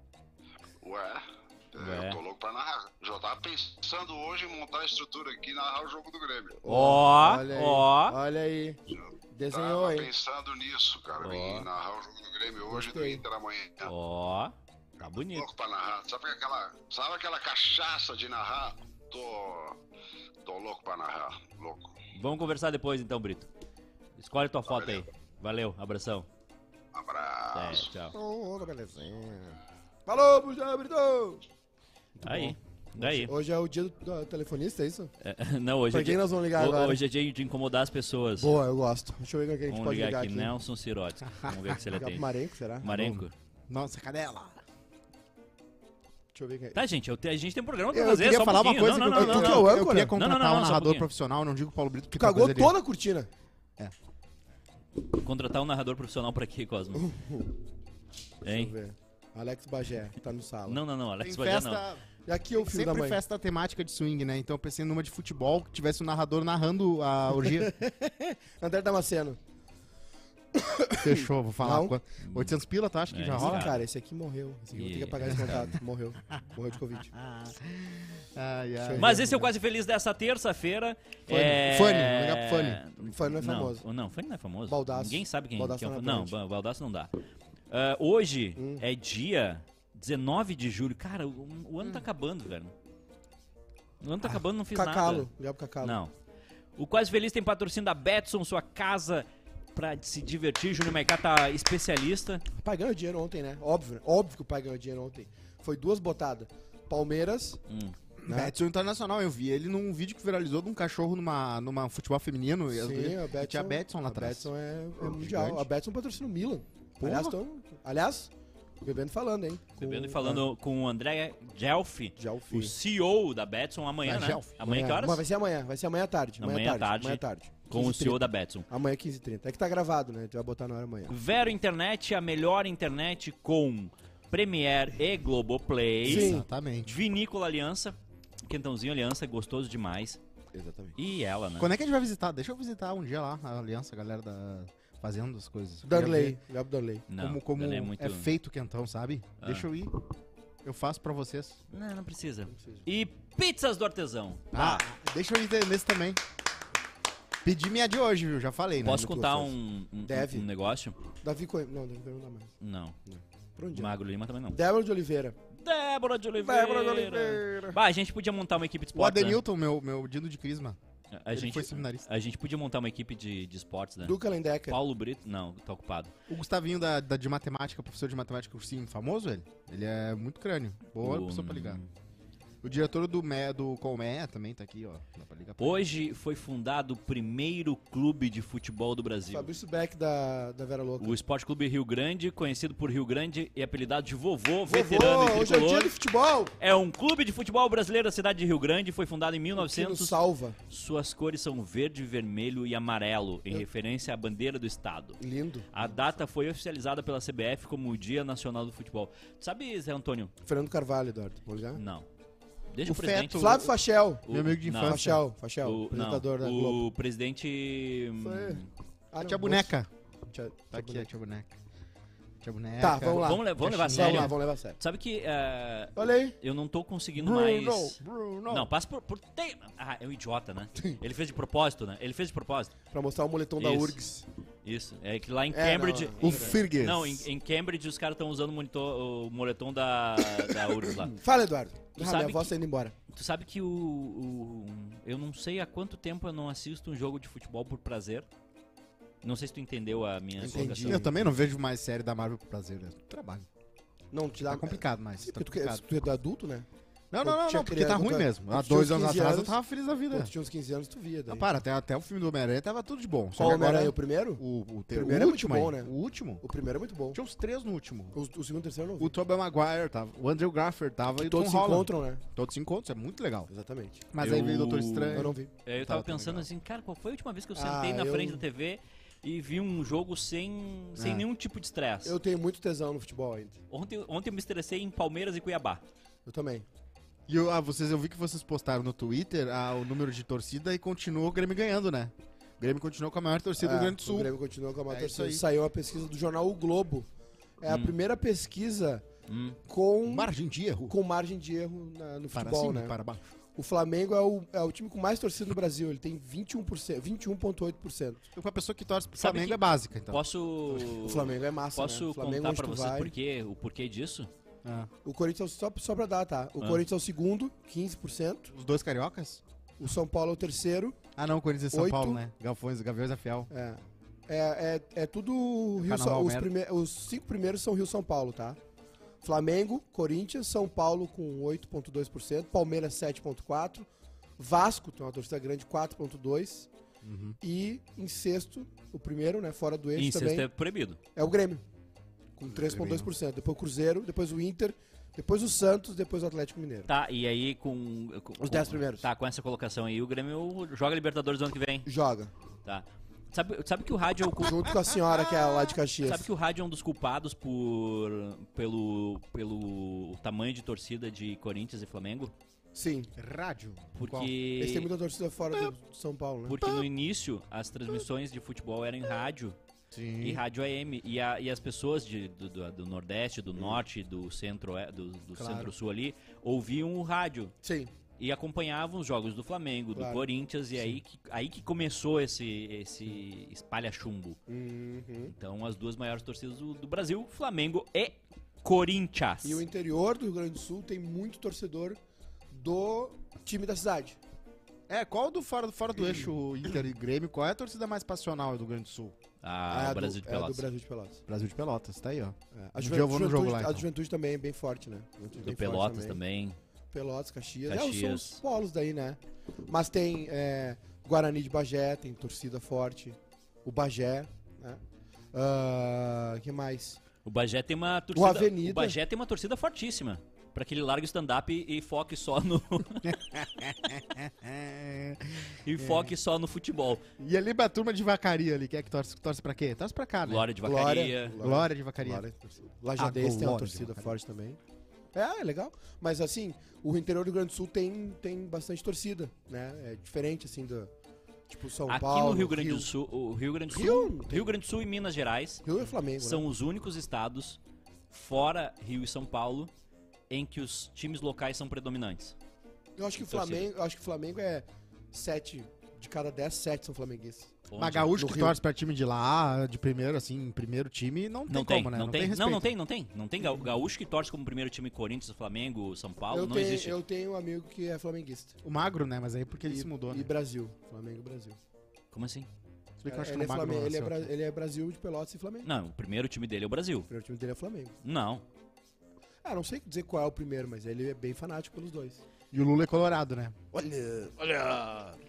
Ué. é, Ué. Eu tô louco pra narrar. Já tava pensando hoje em montar a estrutura aqui e narrar o jogo do Grêmio. Ó, Olha aí, ó. Olha aí. Desenhou, Tava hein? pensando nisso, cara. Em narrar o jogo do Grêmio hoje Gostei. do Inter amanhã. Ó. Tá bonito. louco pra narrar. Sabe aquela, sabe aquela cachaça de narrar? Tô, tô louco pra narrar. Louco. Vamos conversar depois então, Brito. Escolhe tua foto aí. Valeu, abração. É, Abraço. tchau. Toda belezinha. Falou, Puxa Brito! Tá Aí. Daí. Hoje é o dia do, do telefonista, é isso? É, Não, hoje Pra é quem dia- nós vamos ligar ho- agora? Hoje é dia de incomodar as pessoas. Boa, eu gosto. Deixa eu ver o que a gente Vamos pode ligar, ligar, aqui, Nelson Sirotsky. Vamos ver o que se ele Ligar tem. pro Marenco, será? Marenco. Nossa, cadela. Deixa eu ver quem é. Tá, gente, eu te- a gente tem um programa pra Eu, fazer. queria só um falar uma pouquinho. coisa não, que não, eu, não, eu não, que não. eu amo, queria né? contratar Não, não, não, só um um narrador pouquinho. profissional, não digo o Paulo Brito, porque Tá, Cagou depois ele- toda a cortina. Contratar um narrador profissional pra quê, Cosmo? Deixa eu Hein? ver. Alex Bagé, tá no sala. Não, não, não, Alex Tem Bagé não. festa, E aqui é o filho da sempre mãe. festa temática de swing, né? Então eu pensei numa de um futebol que tivesse o narrador narrando a orgia. André Damasceno. Fechou, vou falar. Não. quanto. 800 pila, tá? Acho que É, já isso rola. dá. Cara, esse aqui morreu. Esse aqui eu vou ter que apagar esse contato. Morreu. Morreu de Covid. Ai, ai. Mas esse é o Quase Feliz dessa terça-feira. Funny, É... funny, vamos ligar pro Funny. Funny não é famoso. Não, não Funny não é famoso. Baldaço. Ninguém sabe quem, Baldaço quem é o tá na Não, frente. Ba- Baldaço não dá. Ah, hoje Hum. é dia 19 de julho. Cara, o, o ano Hum. tá acabando, velho. O ano tá acabando, não fiz nada. Ah, Cacalo. Diabo Cacalo. Não. O Quase Feliz tem patrocínio da Betson, sua casa pra se divertir. Júnior Maicá tá especialista. O pai ganhou dinheiro ontem, né? Óbvio, né? óbvio que o pai ganhou dinheiro ontem. Foi duas botadas. Palmeiras, Né? Betson Internacional, eu vi ele num vídeo que viralizou de um cachorro numa, numa futebol feminino. e as sim, gurias- a e Betson. tinha a Betson lá a atrás. Betson é, é mundial. gigante. A Betson patrocina o Milan. Porra. Aliás, tão, aliás, bebendo e falando, hein? Bebendo e falando com o André Gelfi, Já o o fiz. CEO da Betson, amanhã, Ah, né? Gelfi. Amanhã que horas? Mas vai ser amanhã, vai ser amanhã à tarde. Amanhã à à tarde. tarde. Amanhã à tarde. Com o 15h30. CEO da Betson. Amanhã 15h30. É que tá gravado, né? Tu vai botar na hora amanhã. Vero Internet, a melhor internet com Premiere e Globoplay. Sim. Exatamente. Vinícola Aliança, Quentãozinho Aliança, gostoso demais. Exatamente. E ela, né? Quando é que a gente vai visitar? Deixa eu visitar um dia lá, a aliança, a galera da... fazendo as coisas. Queria Darley, ver Diabo Darley. Não, como como ela é, é muito... feito o quentão, sabe? Ah. Deixa eu ir. Eu faço pra vocês. Não, não precisa. precisa. E pizzas do artesão. Ah, deixa eu ir nesse também. Pedi minha de hoje, viu? Já falei, né? Posso Muito contar gostoso. um, um, Deve. um negócio? Davi Coimbra. Não, Davi Coimbra não dá mais. Não. Por onde? é? Magro Lima também não. Débora de Oliveira. Débora de Oliveira. Débora de Oliveira. Bah, a gente podia montar uma equipe de O esportes. né? Adenilton, meu, meu dino de crisma. A, ele gente, foi seminarista. a gente podia montar uma equipe de, de esportes, né? Duca Lendecker. Paulo Brito. Não, tá ocupado. O Gustavinho da, da- de matemática, professor de matemática, cursinho famoso, ele. Ele é muito crânio. Boa hum. O- pessoa pra ligar. O diretor do, Me, do Colmeia também tá aqui, ó. Dá pra ligar pra ele. Hoje foi fundado o primeiro clube de futebol do Brasil. Fabrício Beck da, da Vera Louca. O Esporte Clube Rio Grande, conhecido por Rio Grande e apelidado de Vovô, veterano e hoje é o dia tricolor. do futebol. É um clube de futebol brasileiro da cidade de Rio Grande, foi fundado em Que nos 1900. salva. Suas cores são verde, vermelho e amarelo, É. em referência à bandeira do estado. Lindo. A data foi oficializada pela CBF como o Dia Nacional do Futebol. Sabe, Zé Antônio? Fernando Carvalho, Eduardo. Vamos ligar? Não. Deixa O o, presidente. feto- Flávio Fachel. o- Meu amigo de não, infância. Fachel, Fachel, O, não, apresentador da Globo. o presidente. hum, Foi- Ah, não, Tia boneca. moço. Tia- tia Tá aqui, a boneca. tia boneca. Tia boneca. Tá, vamos lá. Vamos, le- vamos levar a Vamos sério. Vamos lá, vamos levar a sério. Sabe que eh, Olha aí. eu não tô conseguindo Bruno, mais. Bruno. Não, passa por, por tem- Ah, é um idiota, né? Ele fez de propósito, né? Ele fez de propósito. Pra mostrar o moletom da Isso. URGS. Isso. É que lá em É, Cambridge. não, O em- Firgues. Não, em, em Cambridge os caras estão usando o, monitor- o moletom da, da URGS lá. Fala, Eduardo. Tu Ah, sabe minha voz que- tá indo embora. Tu sabe que o, o- Eu não sei há quanto tempo eu não assisto um jogo de futebol por prazer. Não sei se tu entendeu a minha Entendi. colocação. Eu também não vejo mais série da Marvel pro prazer. É trabalho. Não, te dá... Tá complicado, mas é. Sim, tá porque tu, quer- complicado. tu é adulto, né? Não, não, não, tinha não, porque tá criado- ruim quando- mesmo. Há quando tinha dois uns anos 15 atrás eu anos- tava feliz da vida. Quando tu tinha uns 15 anos, tu via. Daí. Ah, para, até, até o filme do Homem-Aranha tava tudo de bom. Só Qual que Homem-Aranha? agora é O primeiro? o, o, ter- O o primeiro é muito último bom, aí, né? O último. O primeiro é muito bom. Tinha uns três no último. Os- O, segundo e o terceiro eu não vi. O Tobey Maguire tava, o Andrew Garfield tava e o Todos Tom se Holland. encontram, né? Todos se encontram, isso é muito legal. Exatamente. Mas aí Eu- veio o Doutor Eu não Estranho. vi. É, Eu tava Tá, tá pensando legal. assim, cara, qual foi a última vez que eu Ah, sentei na eu- É. frente da TV e vi um jogo sem, sem Ah. nenhum tipo de estresse? Eu tenho muito tesão no futebol ainda. Ontem, ontem eu me estressei em Palmeiras e Cuiabá. Eu também. E eu, ah, vocês, eu vi que vocês postaram no Twitter ah, o número de torcida e continuou o Grêmio ganhando, né? O Grêmio continuou com a maior torcida do Rio Grande do É, O Sul. Grêmio continua com a maior É torcida. isso aí. Hum. Saiu a pesquisa do jornal O Globo. É a primeira pesquisa Hum. com, Margem de erro. com margem de erro na- no Para futebol, cima né? e para baixo. O Flamengo é o, é o time com mais torcida no Brasil. Ele tem 21%, 21,8%. Eu, pra Tipo, pessoa que torce pro Sabe Flamengo que- é básica, então. Posso. Tá. O Flamengo é massa, né? Posso O Flamengo contar onde pra tu vocês vai. por quê? o porquê disso? Ah. O Corinthians, só, só pra dar, tá? O Ah. Corinthians é o segundo, 15%. Os dois cariocas? O São Paulo é o terceiro. Ah, não, Corinthians e São Oito. Paulo, né? Galfões, Gaviões e Fiel. É, é, é, é tudo Rio Carnaval São, os, merda. prime- os cinco primeiros são Rio São Paulo, tá? Flamengo, Corinthians, São Paulo com 8,2%, Palmeiras 7,4%, Vasco tem uma torcida grande 4,2%, e em sexto, o primeiro, né, fora do Em eixo sexto também, é proibido. é o Grêmio, com 3,2%. Depois o Cruzeiro, depois o Inter, depois o Santos, depois o Atlético Mineiro. Tá, e aí com. com- Os com- dez primeiros. Tá, com essa colocação aí, o Grêmio joga Libertadores no ano que vem. Joga, Tá. Sabe, sabe que o rádio é o. cu- junto com a senhora que é lá de Caxias. Sabe que o rádio é um dos culpados por. pelo. pelo tamanho de torcida de Corinthians e Flamengo? Sim, Rádio. Qual? Porque. eles têm muita torcida fora do São Paulo, né? Porque no início as transmissões de futebol eram em rádio Sim. e rádio AM. E, a- e as pessoas de- do, do- do Nordeste, do Norte, do Centro, é- do, do Claro. Centro-Sul ali, ouviam o rádio Sim. e acompanhavam os jogos do Flamengo, Claro. do Corinthians, e aí que, aí que começou esse, esse espalha-chumbo. Uhum. Então, as duas maiores torcidas do, do Brasil, Flamengo e Corinthians. E o interior do Rio Grande do Sul tem muito torcedor do time da cidade. É, qual do fora, do fora do eixo Inter e Grêmio, qual é a torcida mais passional do Rio Grande do Sul? Ah, é o Brasil de do, é do Pelotas. Brasil de Pelotas. Brasil de Pelotas, tá aí, ó. É, Um dia eu vou no jogo lá, a então. juventude também é bem forte, né? Juventude do bem forte Pelotas também. Pelotas, Caxias. É, são Caxias. os polos daí, né? Mas tem é, Guarani de Bagé, tem torcida forte. O Bagé, né? Ah, que mais? O Bagé tem uma torcida. Avenida. o Bagé tem uma torcida fortíssima. Pra que ele largue o stand-up e e foque só no. É. e foque só no futebol. É. E ali a turma de vacaria ali, quem é que torce, torce pra quê? Torce pra cá, né? Glória de Ah, Glória. vacaria. Glória de vacaria. Glória. Lajadense Ah, tem uma Glória, torcida cara. forte também. É, é legal. Mas assim, o interior do Rio Grande do Sul tem, tem bastante torcida, né? É diferente, assim, do. Tipo, São Aqui Paulo. no Rio Grande do Sul. O Rio Grande do Sul. Rio? Rio, Grande do Sul e Minas Gerais Rio e Flamengo. né? são os únicos estados, fora Rio e São Paulo, em que os times locais são predominantes. Eu acho que o torcida. Flamengo, eu acho que o Flamengo é 7 de cada 10, 7 são flamenguistas. Onde- Mas gaúcho No que Rio. torce pra time de lá, de primeiro, assim, primeiro time, não tem Não tem, como, né? não tem. Não, não respeito. tem, não tem. Não tem ga- gaúcho que torce como primeiro time Corinthians, Flamengo, São Paulo. eu, não tenho, existe. eu tenho um amigo que é flamenguista. O magro, né? Mas aí porque ele e, se mudou, E né? Brasil. Flamengo e Brasil. Como assim? Se bem que eu acho que um ele, é no magro né? Flamengo, não ele, é nasceu Bra- aqui. ele é Brasil de Pelotas e Flamengo. Não, o primeiro time dele é o Brasil. O primeiro time dele é Flamengo. Não. Ah, não sei dizer qual é o primeiro, mas ele é bem fanático pelos dois. E o Lula é colorado, né? Olha!